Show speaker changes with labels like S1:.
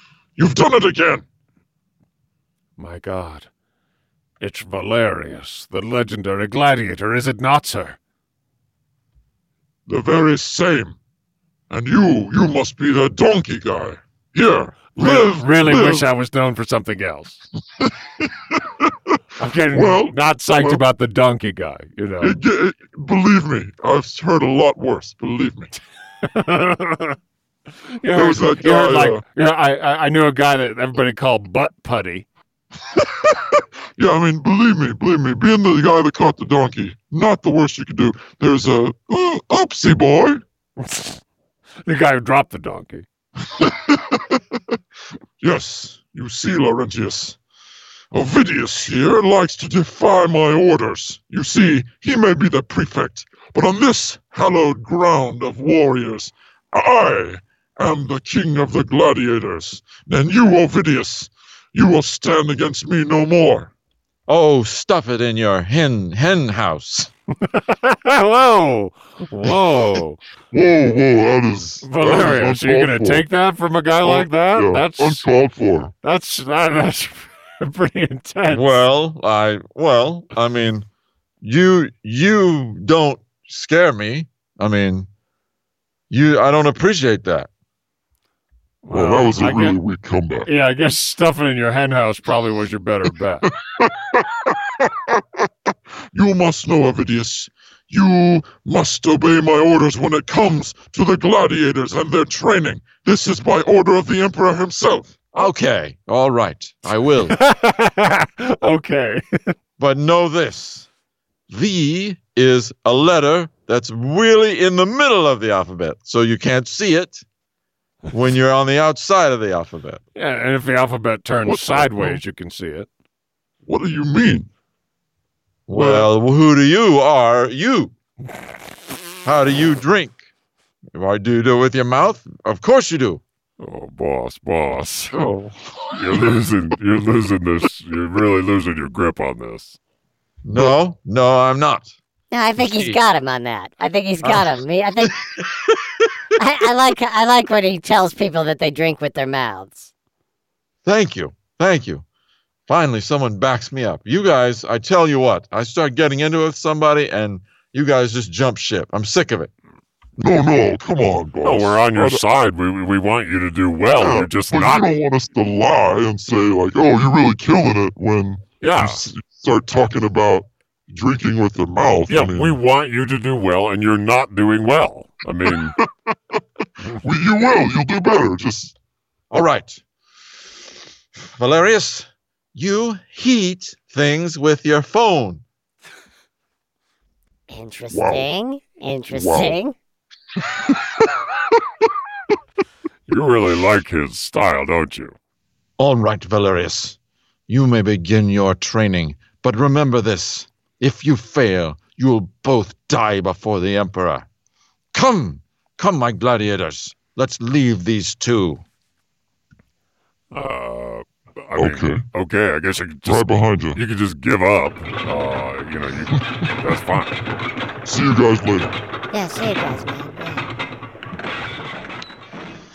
S1: You've done it again.
S2: My God. It's Valerius, the legendary gladiator, is it not, sir?
S1: The very same. And you, you must be the donkey guy. Here, live.
S2: really
S1: live.
S2: wish I was known for something else. I'm getting
S1: Well,
S2: not psyched
S1: well.
S2: about the donkey guy, you know.
S1: It, ge- it, believe me, I've heard a lot worse. Believe me.
S2: you
S1: There was
S2: heard-
S1: that
S2: you heard,
S1: guy,
S2: like,
S1: uh,
S2: you know, I, I I knew a guy that everybody called Butt Putty.
S1: Yeah, I mean, believe me, believe me. Being the guy that caught the donkey, not the worst you could do. There's a uh, oopsie boy.
S2: The guy who dropped the donkey.
S1: Yes, you see, Laurentius. Ovidius here likes to defy my orders. You see, he may be the prefect, but on this hallowed ground of warriors, I am the king of the gladiators. And you, Ovidius, you will stand against me no more.
S3: Oh, stuff it in your hen hen house.
S2: whoa, whoa,
S1: Whoa, whoa, that is.
S2: Valerius,
S1: that is
S2: are you gonna
S1: uncalled for.
S2: take that from a guy like that?
S1: Yeah, Oh,
S2: That's
S1: uncalled for.
S2: that's that, that's pretty intense.
S3: Well, I well, I mean, you you don't scare me. I mean, you I don't appreciate that.
S1: Well, that was a
S2: I
S1: really
S2: guess-
S1: weak comeback.
S2: yeah, I guess stuffing in your hen house probably was your better bet.
S1: You must know, Ovidius. You must obey my orders when it comes to the gladiators and their training. This is by order of the Emperor himself.
S3: Okay, all right, I will.
S2: okay.
S3: but know this: the is a letter that's really in the middle of the alphabet, so you can't see it when you're on the outside of the alphabet.
S2: Yeah, and if the alphabet turns
S1: What the hell?
S2: sideways, you can see it.
S1: What do you mean?
S3: Well, who do you are you? How do you drink? Why do you do it with your mouth? Of course you do.
S4: Oh, boss, boss,
S1: Oh.
S4: you're losing, you're losing this. You're really losing your grip on this.
S3: No, no, I'm not.
S5: No, I think he's
S3: Jeez. Uh.
S5: got him on that. I think he's got him. He, I think I, I like I like when he tells people that they drink with their mouths.
S3: Thank you. Thank you. Finally, someone backs me up. You guys, I tell you what, I start getting into it with somebody and you guys just jump ship. I'm sick of it.
S1: No, no, come on, boss.
S4: No, we're on
S1: I
S4: your
S1: don't-
S4: side. We, we we want you to do well.
S1: Yeah,
S4: You're just
S1: but
S4: not.
S1: you don't want us to lie and say, like, oh, you're really killing it when you
S2: Ah.
S4: Yeah,
S1: s- start talking about drinking with the mouth.
S4: yeah.
S1: I mean,
S4: We want you to do well, and you're not doing well. I mean,
S1: we- you will. You'll do better. Just,
S3: All right. Valerius, you heat things with your phone.
S5: Interesting. Interesting.
S4: you really like his style, don't you?
S3: All right, Valerius. You may begin your training, but remember this. If you fail, you'll both die before the Emperor. Come, come, my gladiators. Let's leave these two.
S4: Uh, I mean,
S1: okay.
S4: okay. I guess you could just
S1: Right behind you.
S4: you could just give up. Uh, you know, you, that's fine.
S1: See you guys later.
S5: Yeah, see you guys, man. Yeah.